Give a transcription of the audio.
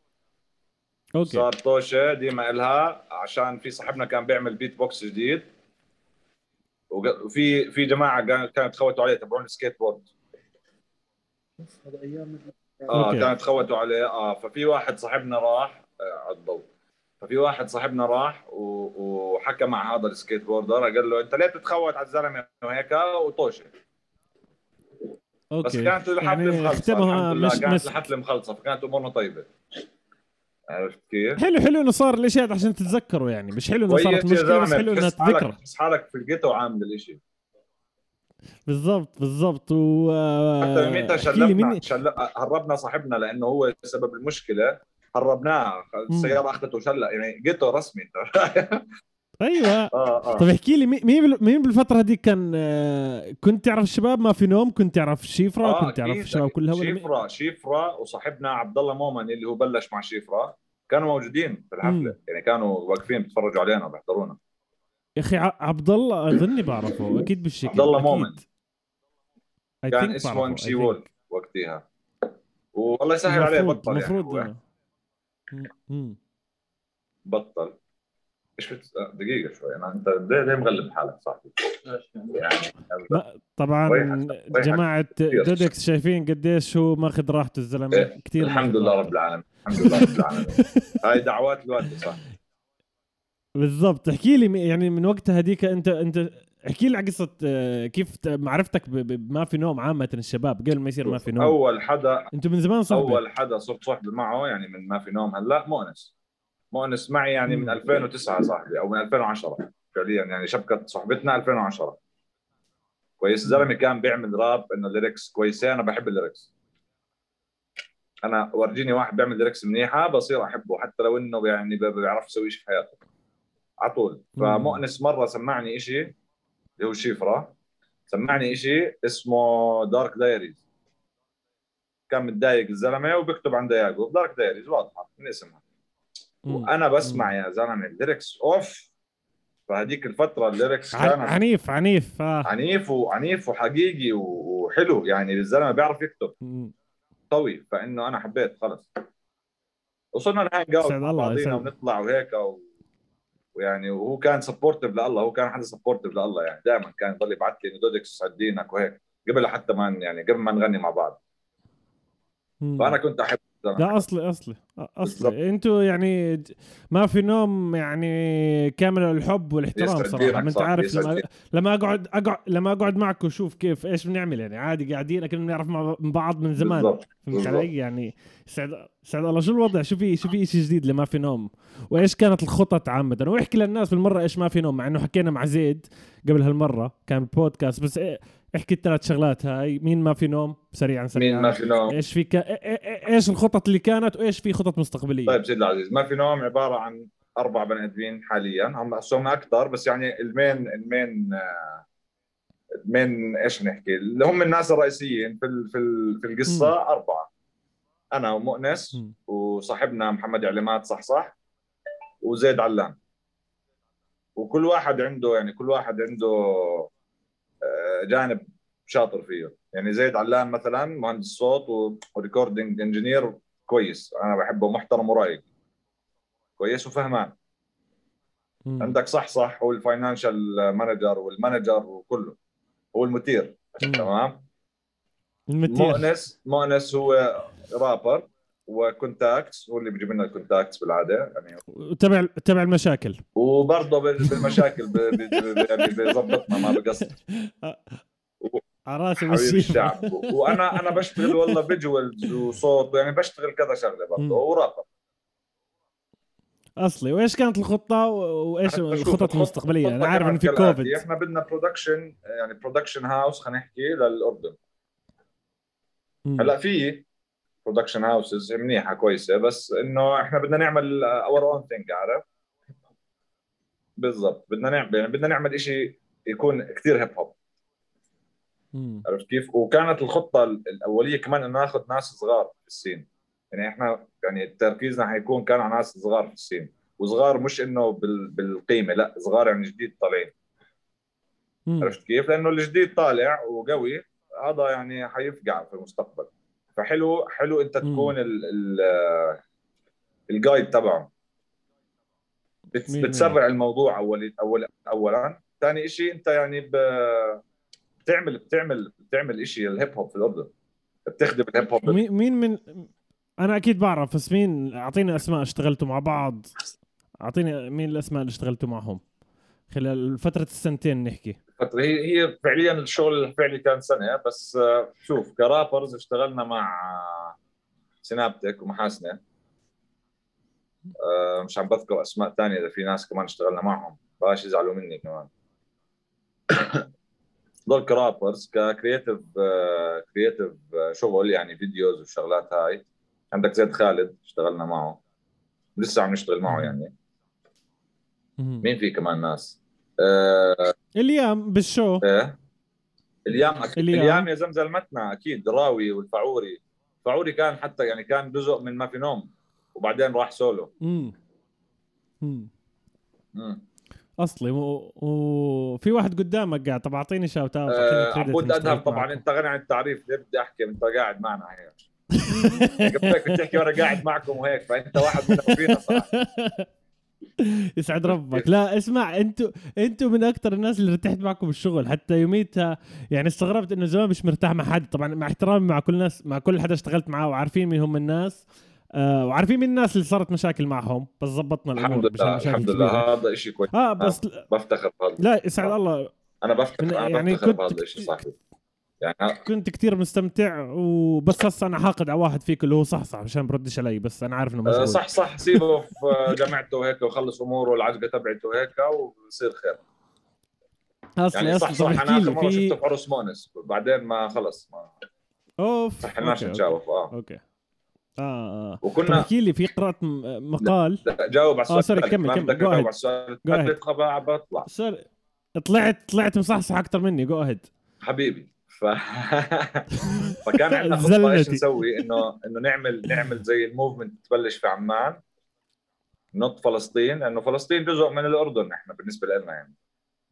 أوكي. صار طوشة ديما إلها عشان في صاحبنا كان بيعمل بيت بوكس جديد. وفي في جماعة كان- كانت خوتوا عليه تبعون السكيت بورد. هذا أيام آه أوكي. كانت خوتوا عليه. آه ففي واحد صاحبنا راح آه على الضوء ففي واحد صاحبنا راح و- وحكى مع هذا السكيت بوردر قال له أنت ليه بتتخوت على الزلمة وهيك وطوشة؟ أوكي. بس كانت الحفله يعني مخلصه مش كانت مش الحفله مخلصه فكانت أمورنا طيبة. عرفت كيف؟ حلو حلو إنه صار الاشياء عشان تتذكروا يعني مش حلو إنه صارت مشكلة بس حلو إنها تتذكر تحس حالك في الجيتو عامل الاشي بالضبط بالضبط. و حتى لي شلفنا مني. هربنا صاحبنا لأنه هو سبب المشكلة هربناه السيارة أخذته وشلق يعني جيتو رسمي أيوه آه طيب آه احكي لي مين مين بالفترة دي كان آه، كنت تعرف الشباب ما في نوم كنت تعرف شيفرا آه، كنت تعرف الشباب. كلها ولا؟ شيفرا شيفرا وصاحبنا عبد الله مومن اللي هو بلش مع شيفرا كانوا موجودين في الحفلة مم. يعني كانوا واقفين بيتفرجوا علينا بيحضرونا يا أخي عبد الله أظني بعرفه أكيد بالشكل عبد الله. مومن. كان اسمه ام سي. وول وقتها والله يسهل عليه بطل يعني م- م. بطل إيش بت... آه، دقيقة شوي. أنا أنت ليه ليه مغلب حالك صاحبي؟ يعني طبعا ويحك- جماعة. دودكس شايفين قديش هو ماخذ راحته الزلمة. إيه، كثير الحمد لله رب العالمين. الحمد لله رب العالمين. هاي دعوات الوالده صح. بالضبط. احكي لي يعني من وقتها هذيك انت انت احكي لي على قصة آه، كيف معرفتك بما في نوم عامة الشباب قبل ما يصير ما في نوم. أول حدا أنتوا من زمان صحبة. أول حدا صرت صحبة معه يعني من ما في نوم هلأ مؤنس مؤنس معي يعني من مم. 2009 صاحبي أو من 2010 فعليا يعني شبكة صحبتنا 2010 كويس. الزلمه كان بيعمل راب إنه ليركس كويسه أنا بحب الليركس أنا ورجيني واحد بيعمل ليركس منيحة بصير أحبه حتى لو إنه يعني ما بيعرف يسوي شيء في حياته. على طول. فمؤنس مرة سمعني شيء اللي هو شيفرا سمعني شيء اسمه دارك دايريز كان متضايق الزلمة وبيكتب عن دياجو دارك دايريز واضحة من اسمها. وأنا بسمع يا زلمة الليركس اوف فهديك الفترة الليركس كانت عنيف عنيف آه. عنيف وعنيف وحقيقي وحلو يعني الزلمة بيعرف يكتب. قوي فإنه أنا حبيت خلص اوت يسعد مع الله، بعضينا. ونطلع وهيك و... ويعني وهو كان سبورتيف لله هو كان حدا سبورتيف لله يعني دائما كان يضل يبعث لي إنه دودكس دينك وهيك قبل حتى ما يعني قبل ما نغني مع بعض. فأنا كنت أحب. لا أصلي أصلي. أصلي. أنتوا يعني ما في نوم يعني كامل الحب والاحترام صراحة. ما أنت عارف لما. لما أقعد أقعد لما أقعد معك وشوف كيف إيش بنعمل يعني؟ عادي قاعدين لكن بنعرف مع بعض من زمان. فهمت. علي؟ يعني سعد سعد الله شو الوضع؟ شو في شو في شيء جديد لما في نوم؟ وإيش كانت الخطط عامة؟ واحكي للناس بالمرة إيش ما في نوم مع إنه حكينا مع زيد قبل هالمرة كان بودكاست بس إيه احكي الثلاث شغلات هاي. مين ما في نوم؟ سريعا سريعا. مين ما في نوم؟ إيش في إيه- إيش الخطط اللي كانت وإيش في خطط مستقبلية؟ طيب سيدي العزيز ما في نوم عبارة عن أربع بني آدمين حاليا. هم هم أكثر بس يعني المين المين المين إيش نحكي؟ اللي هم الناس الرئيسيين في ال- في ال- في القصة مم. أربعة. أنا ومؤنس مم. وصاحبنا محمد علامات صح صح وزيد علام وكل واحد عنده يعني كل واحد عنده جانب شاطر فيه. يعني زيد علان مثلا مهندس صوت وريكوردينج انجينير كويس. أنا بحبه محترم ورايق كويس وفهمان. مم. عندك صح صح هو الفاينانشال مانجر والمانجر وكله. هو المدير. تمام؟ المتير مؤنس مؤنس هو رابر وكونتاكتس هو اللي بيجيب لنا الكونتاكتس بالعادة يعني تبع تبع المشاكل. وبرضه بال- بالمشاكل يعني بيظبطنا ما بقصر على راسي حبيب الشعب. وأنا أنا بشتغل والله فيجوالز وصوت يعني بشتغل كذا شغلة. برضه ورابر أصلي وإيش كانت الخطة؟ وإيش الخطط المستقبلية؟ أنا عارف كانت ان في. كوفيد إحنا بدنا برودكشن يعني برودكشن هاوس خلينا نحكي للأردن. هلأ في برودكشن هاوسز منيحة كويسة بس إنه إحنا بدنا نعمل اور اون ثينج عارف بالضبط بدنا نعمل يعني بدنا نعمل شيء يكون كثير هيب هوب. عرفت كيف؟ وكانت الخطة الأولية كمان إنه ناخذ ناس صغار في السين يعني إحنا يعني تركيزنا حيكون كان على ناس صغار في السين وصغار مش إنه بال... بالقيمة لا صغار يعني جديد طالعين. عرفت كيف؟ لأنه الجديد طالع وقوي هذا يعني حيفقع في المستقبل فحلو حلو انت. تكون ال ال الجايد تبعه. بتسرع الموضوع أول أول اولا. ثاني شيء انت يعني ب... بتعمل بتعمل بتعمل شيء الهيب هوب في الأردن. بتخدم الهيب هوب مي- مين من أنا أكيد بعرف بس مين أعطيني أسماء اشتغلتوا مع بعض. أعطيني مين الأسماء اللي اشتغلتوا معهم؟ خلال فترة السنتين نحكي. فترة هي هي فعليا الشغل الفعلي كان سنة بس آه، شوف كرابرز اشتغلنا مع سينابتك ومحاسنة. آه، مش عم بذكر أسماء ثانية إذا في ناس كمان اشتغلنا معهم. باش يزعلوا مني كمان. ضل كرابرز ككرييتيف كرييتيف شغل يعني فيديوز والشغلات هاي. عندك زيد خالد اشتغلنا معه. لسه عم نشتغل معه يعني. مين في كمان ناس؟ آه، اليوم بالشو إيه إليام أكيد إليام. إليام يا زلمه المتنا أكيد راوي والفعوري الفعوري كان حتى يعني كان جزء من ما في نوم وبعدين راح سولو مم. مم. مم. أصلي و- وفي واحد قدامك قاعد طب أعطيني شاوت اوت آه عبود أدهم طبعا انت غني عن التعريف ليه بدي أحكي أنت قاعد معنا هيك قبلك كنت تحكي وأنا قاعد معكم وهيك فأنت واحد منا وفينا صح يسعد ربك. لا اسمع أنتوا أنتوا من أكثر الناس اللي ارتحت معكم بالشغل حتى يوميتها يعني استغربت إنه زمان مش مرتاح مع حد. طبعا مع احترامي مع كل الناس مع كل حدا اشتغلت معاه وعارفين مين هم الناس آه وعارفين مين الناس اللي صارت مشاكل معهم. بس زبطنا الأمور الحمد لله الحمد لله. هذا شيء كويس. آه بس بفتخر بهذا. لا يسعد الله. أنا بفتخر من- أنا يعني بفتخر بهذا الشيء صاحبي يعني كنت كتير مستمتع وبس هسه أنا حاقد على واحد فيك اللي هو صح صح عشان بردش علي بس أنا عارف إنه آه، مشغول. صح صح سيبه في جامعته وهيك ويخلص أموره والعجقه تبعته وهيك وبصير خير. أصلي يعني صح أصلي. صح طب أنا آخر مرة شفته في في عرس مونس بعدين ما خلص ما أوف صحناش أوكي، نتجاوب آه. أوكي. آه آه. وكنا احكي لي في قرات م- مقال؟ لا، جاوب على السؤال آه، سوري،. كمل، ما كمل. Go ahead. الثالث خبا بطلع سوري طلعت طلعت مصحصح أكثر مني. جو اهيد حبيبي. ف... فكان عندنا خطة إيش. نسوي انه إنه نعمل نعمل زي الموفمنت تبلش في عمان نط فلسطين لأنه فلسطين جزء من الأردن إحنا بالنسبة لنا يعني